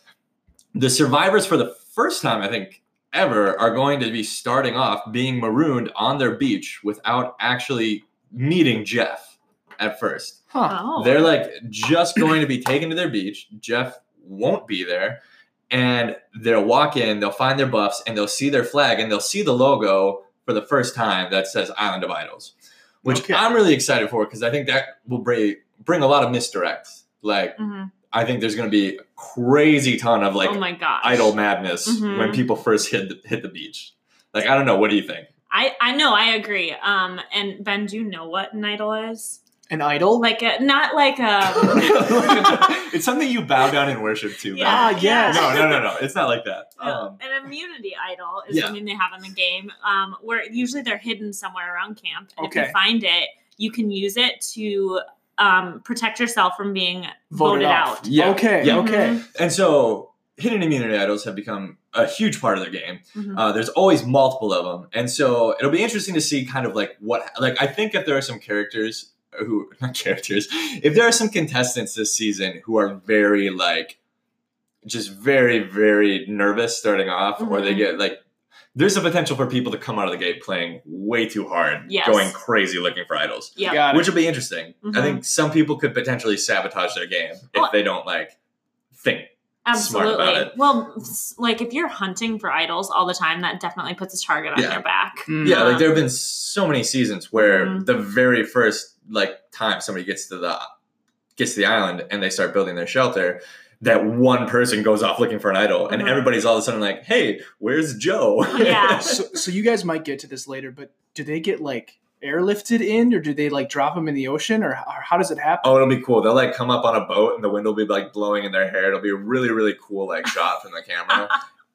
The survivors for the first time, I think, ever are going to be starting off being marooned on their beach without actually meeting Jeff at first. Huh. Oh. They're like just going to be taken to their beach. Jeff won't be there. And they'll walk in, they'll find their buffs, and they'll see their flag and they'll see the logo for the first time that says Island of Idols, which Okay. I'm really excited for because I think that will bring, bring a lot of misdirects. Like, Mhm. I think there's going to be a crazy ton of like oh my gosh. idol madness Mhm. when people first hit the, hit the beach. Like, I don't know. What do you think? I, I know, I agree. Um, and Ben, do you know what an idol is? An idol? Like, a, not like a. it's something you bow down and worship to. Yeah, Ah, yes. No, no, no, no. It's not like that. No, Um, an immunity idol is yeah. something they have in the game, um, where usually they're hidden somewhere around camp. And if you find it, you can use it to um, protect yourself from being Voted voted, out. yeah. Okay, Yeah. okay. And so hidden immunity idols have become a huge part of their game. Mhm. Uh, there's always multiple of them, and so it'll be interesting to see kind of like what like I think if there are some characters who not characters if there are some contestants this season who are very like just very very nervous starting off, or they Mhm. get like. There's a potential for people to come out of the gate playing way too hard, Yes. going crazy looking for idols. Yeah. Which will be interesting. I Mhm. think some people could potentially sabotage their game if they don't like think. smart about Absolutely. it. Well, like if you're hunting for idols all the time, that definitely puts a target on Yeah. your back. Mm. Yeah, like there have been so many seasons where Mhm. the very first like time somebody gets to the gets to the island and they start building their shelter, that one person goes off looking for an idol, and Mhm. everybody's all of a sudden like, "Hey, where's Joe?" Yeah. So, so you guys might get to this later, but do they get like airlifted in, or do they like drop them in the ocean, or, or how does it happen? Oh, it'll be cool. They'll like come up on a boat and the wind will be like blowing in their hair. It'll be a really, really cool like shot from the camera.